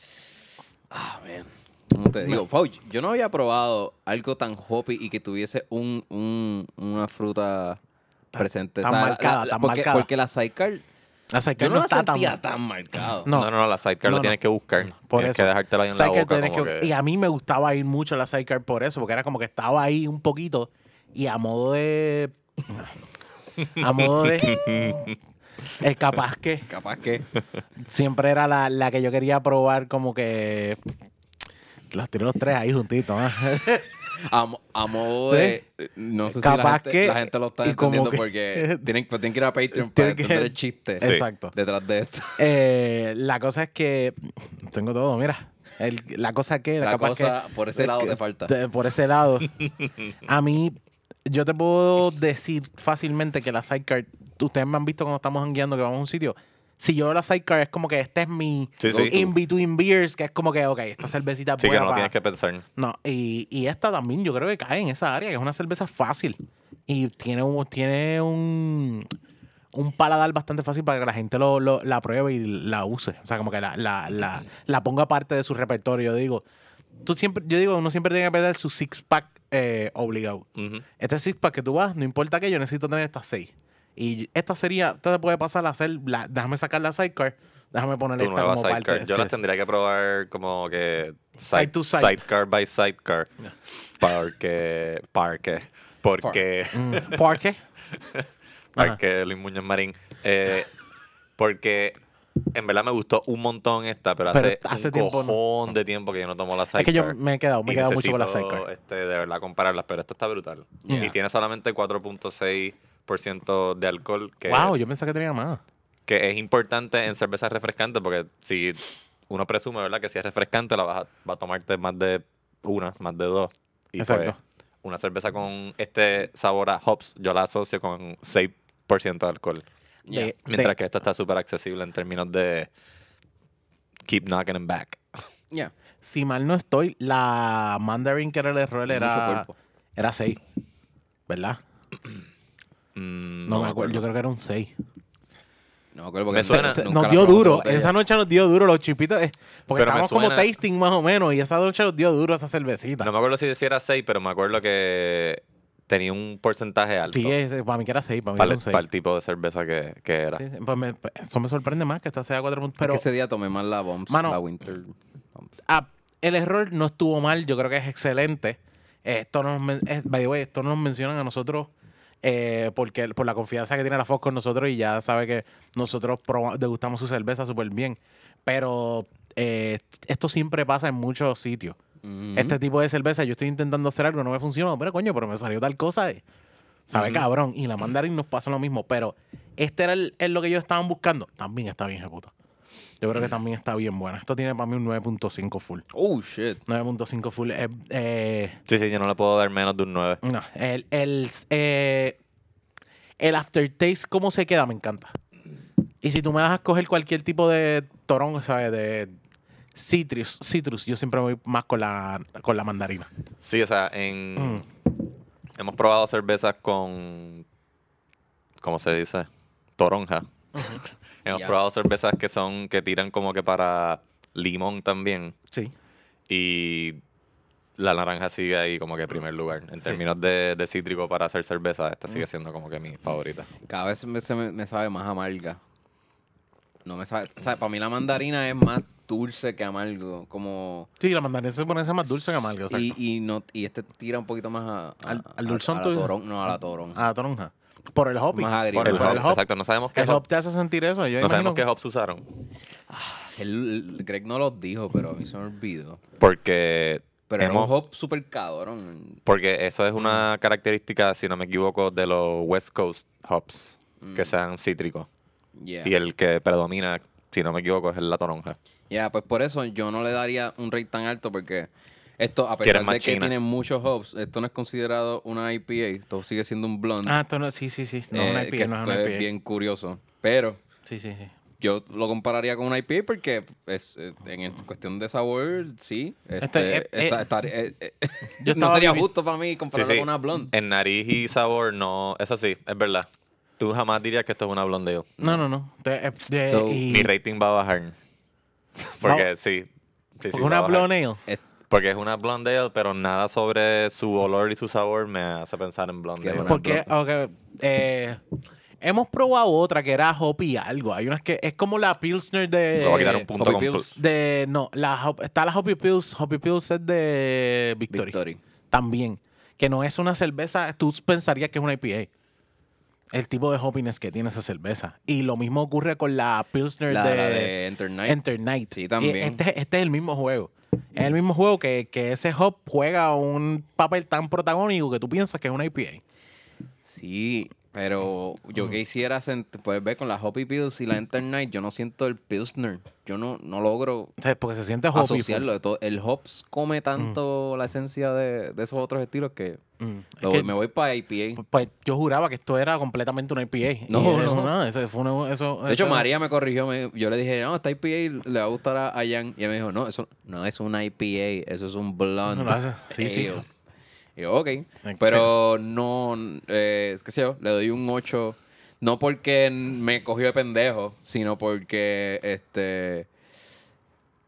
Ah, man. ¿Cómo te digo? Fauch, yo no había probado algo tan hoppy y que tuviese un, un- una fruta presente. tan marcada, tan porque, marcada. Porque la sidecar. La sidecar Yo no, no la está tan sentía mal. tan marcada. No. No, no, no, la sidecar No, la no. tienes que buscar. Por tienes eso. que dejártela ahí en la Sidecar boca. tenés como que- que- Y a mí me gustaba ir mucho a la sidecar por eso, porque era como que estaba ahí un poquito y a modo de. A modo de. El capaz que Capaz que. siempre era la, la que yo quería probar, como que. Las tiré los tres ahí juntitos. ¿ah? A, mo- a modo de. No sé si la Capaz gente, que- la gente lo está y como entendiendo que- porque tienen, pues, tienen que ir a Patreon para Tienen que- entender el chiste Sí. Exacto. detrás de esto. Eh, la cosa es que. Tengo todo, mira. El- la cosa que. La capaz cosa, que- por ese lado te falta. te- por ese lado. a mí, yo te puedo decir fácilmente que la sidecar. Ustedes me han visto cuando estamos hangueando que vamos a un sitio. Si yo la sidecar es como que este es mi Sí, sí. in-between beers, que es como que, ok, esta cervecita es Sí, que buena no para- tienes que pensar. no, y, y esta también yo creo que cae en esa área, que es una cerveza fácil. Y tiene un, tiene un, un paladar bastante fácil para que la gente lo, lo- la pruebe y la use. O sea, como que la, la, la, la ponga parte de su repertorio. Yo digo, tú siempre, yo digo, uno siempre tiene que perder su six-pack eh, obligado. Ujú. Este six pack que tú vas, no importa que yo necesito tener estas seis. Y esta sería, esta te puede pasar a hacer, la, déjame sacar la sidecar, déjame ponerle Tu esta nueva como sidecar. parte. Yo Sí, las sí. tendría que probar como que Side side- to side. sidecar by sidecar. Porque, porque, porque, Mm, ¿Por qué? Ajá. porque Luis Muñoz Marín. eh, porque en verdad me gustó un montón esta, pero Pero hace, hace un tiempo no. cojón de tiempo que yo no tomo la sidecar. Es que yo me he quedado, me he Y quedado mucho con la necesito, sidecar. Este, de verdad compararlas, pero esta está brutal. Yeah. Y tiene solamente 4.6% de alcohol, que, Wow, yo pensé que tenía más. que es importante en cervezas refrescantes, porque si uno presume, ¿verdad? Que si es refrescante, la vas a, va a tomarte más de una, más de dos. Y pues, Exacto. una cerveza con este sabor a hops, yo la asocio con 6% de alcohol. De- de- Mientras que esta está súper accesible en términos de keep knocking them back. Yeah. si mal no estoy, la Mandarin que era el error Mucho era, cuerpo. era 6, ¿verdad? Mm, No, me acuerdo, yo creo que era un 6. No me acuerdo porque Me suena- nunca- Ah, nunca la Nos probé dio otra duro, botella. esa noche nos dio duro los chipitos, eh, porque Pero me estábamos como suena- tasting más o menos, y esa noche nos dio duro esa cervecita. No me acuerdo si era 6, pero me acuerdo que tenía un porcentaje alto Sí, es- para mí que era 6, para mí para, era el, un 6. para el tipo de cerveza que, que era. Sí, sí, pues me- pues eso me sorprende más que esta sea 4 puntos. Es que Pero ese día tomé más la Bombs, Mano. la Winter. Bomb. ah, el error no estuvo mal, yo creo que es excelente. Eh, Esto nos, men- eh, by the way, esto nos mencionan a nosotros eh, porque, por la confianza que tiene la Fox con nosotros y ya sabe que nosotros proba- degustamos su cerveza súper bien. Pero eh, esto siempre pasa en muchos sitios. Este tipo de cerveza, yo estoy intentando hacer algo, no me funcionó, pero coño, pero me salió tal cosa. eh. ¿Sabe, cabrón? Y la mandarin nos pasa lo mismo, pero este era el, el lo que ellos estaban buscando. También está bien, puta. Yo creo que también está bien buena. Esto tiene para mí un 9.5 full. Oh, shit. 9.5 full. eh, eh, Sí, sí, yo no le puedo dar menos de un 9. no, el, el, eh, el aftertaste, cómo se queda, me encanta. Y si tú me das a escoger cualquier tipo de torón, ¿sabes? De citrus, citrus, yo siempre voy más con la, con la mandarina. Sí, o sea, en hemos probado cervezas con ¿cómo se dice? toronja. hemos Ya. probado cervezas que son que tiran como que para limón también. Sí. y la naranja sigue ahí como que en primer lugar. En términos de, de cítrico para hacer cerveza, esta sigue siendo como que mi favorita. Cada vez me, se me- me sabe más amarga. No me sabe, o sea, para mí la mandarina es más dulce que amargo, como Sí, la mandarina se pone más dulce que amarga. exacto. y, y no y este tira un poquito más a, a- Al- al a- dulzón a tú la dices. torón, no a la torón. Ah, toronja. Por el hopping. Más agrio. Por el, El por el hop, hop. Exacto, no sabemos qué El hop- hop te hace sentir eso. Yo no sabemos imagino- qué hops usaron. El, el Greg no los dijo, pero a mí se me olvidó. Porque Pero era hemos- un hop super cabrón. porque eso es una característica, si no me equivoco, de los West Coast hops Mm. que sean cítricos. Yeah. Y el que predomina, si no me equivoco, es la toronja. Ya, pues por eso yo no le daría un rate tan alto porque esto, a Quieren pesar más de que China. tiene muchos hops, esto no es considerado una IPA, esto sigue siendo un blonde. Ah, esto no, sí, sí, sí. No, eh, una IPA, que no es esto una es IPA. bien curioso. Pero Sí, sí, sí. yo lo compararía con una IPA porque es, eh, en el- cuestión de sabor, sí. este, Este, eh, eh, esta- esta- eh, eh, yo no estaba sería divi- justo para mí compararlo sí. con una blonde. En nariz y sabor, no. Eso sí, es verdad. Tú jamás dirías que esto es una blonde ale. No, no, no. Te- eh, de- So, y- Mi rating va a bajar. Porque Va- sí. sí, sí, porque va una a bajar. blonde ale. Es- Porque es una blonde ale, pero nada sobre su olor y su sabor me hace pensar en blonde Qué ale. buena. Porque, ok, eh, hemos probado otra que era hoppy algo. Hay unas que es como la Pilsner de... Le voy a quitar un punto Hoppy con Pills. pl- De, no, la, Hop- está la Hoppy Pills. Hoppy Pills es de Victory. Victory. También. Que no es una cerveza, tú pensarías que es una IPA. El tipo de hoppiness que tiene esa cerveza. Y lo mismo ocurre con la Pilsner la, de, la de Enter Night. Enter Night. Sí, también. Y Este, este es el mismo juego. Es el mismo juego que, que ese hop juega un papel tan protagónico que tú piensas que es una IPA. Sí, pero yo que hiciera, sent- puedes ver con la Hoppy Pills y la Enter Night, yo no siento el Pilsner. Yo no, no logro O sea, porque se siente pues. hoppy. asociarlo. de todo- El hops come tanto la esencia de, de esos otros estilos que Mm. lo- Es que- me voy para IPA. Pues yo juraba que esto era completamente una IPA. No, Y, eh, no. eso fue una- eso- De hecho, eso- María me corrigió. me- yo le dije, no, esta IPA y le va a gustar a, a Jan. Y ella me dijo, no, eso no es una IPA, eso es un blonde. No, no, eso- sí, sí. ale". Y yo, ok. Pero no, eh, qué sé yo, le doy un 8. No porque n- me cogió de pendejo, sino porque este